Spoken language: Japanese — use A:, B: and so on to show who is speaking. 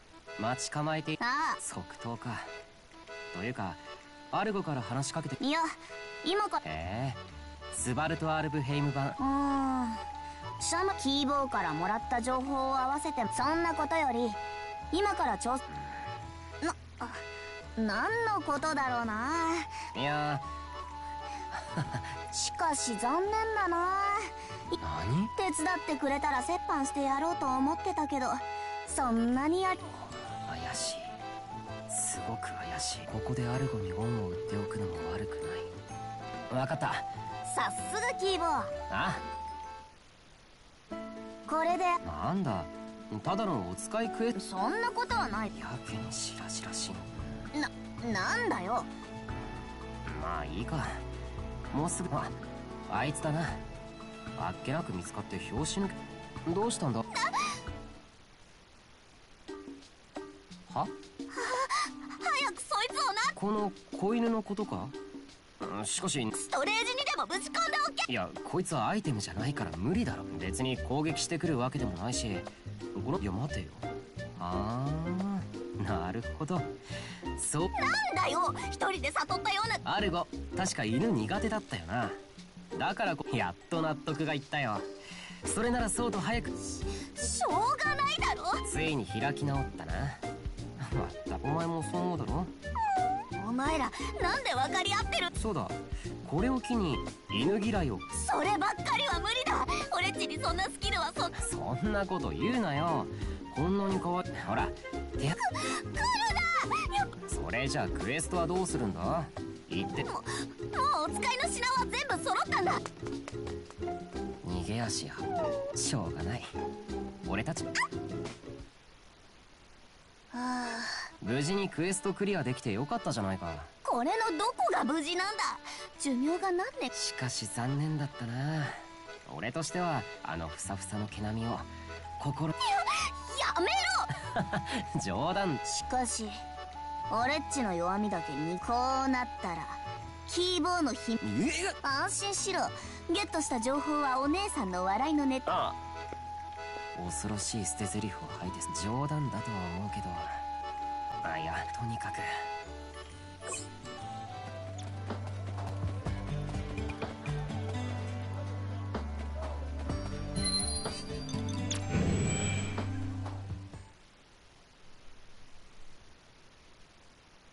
A: 待ち構えて
B: あ。
A: 即答か。というかアルゴから話しかけて。
B: あいや今か
A: ええスバルト・アルブヘイム版。
B: うーん。シャマキーボーからもらった情報を合わせてそんなことより今から調査。なあ何のことだろうな。い
A: や
B: しかし残念だな
A: 何？
B: 手伝ってくれたら折半してやろうと思ってたけどそんなにやり
A: 怪しい。すごく怪しい。ここでアルゴに恩を売っておくのも悪くない。分かった。
B: さっすがキーボー。
A: あ？
B: これで
A: なんだ。ただのお使いクエス
B: そんなことはない。
A: やけにしらしらしい
B: ななんだよ。
A: まあいいか。もうすぐ。ああいつだなあっけなく見つかって拍子抜けどうしたんだ？は？
B: 早くそいつをな。
A: この子犬のことか？うんしかし
B: ストレージにでもぶち込んでおけ。
A: いやこいつはアイテムじゃないから無理だろ。別に攻撃してくるわけでもないしこのいや待てよ。あーなるほど。そう。
B: なんだよ。一人で悟ったような。
A: アルゴ確か犬苦手だったよなだからこやっと納得がいったよ。それならそうと早く。
B: しょうがないだろ？
A: ついに開き直ったな。まったお前もそう思うだろ？
B: お前らなんで分かり合ってる？
A: そうだ。これを機に犬嫌いを。
B: そればっかりは無理だ。俺っちにそんなスキルはそ
A: そんなこと言うなよ。こんなに変わっほら手
B: 来るな！よ
A: それじゃあクエストはどうするんだ？言って。
B: もうお使いの品は全部揃ったんだ。
A: 逃げ足やしょうがない。俺たち
B: はあ。
A: 無事にクエストクリアできてよかったじゃないか。
B: これのどこが無事なんだ。寿命が何年。
A: しかし残念だったな。俺としてはあのふさふさの毛並みを心。
B: やめろ。
A: 冗談。
B: しかし俺っちの弱みだけにこうなったらキーボーの秘安心しろ。ゲットした情報はお姉さんの笑いのネタ。
A: あ。恐ろしい捨て台詞を吐いて冗談だとは思うけど。あいやとにかく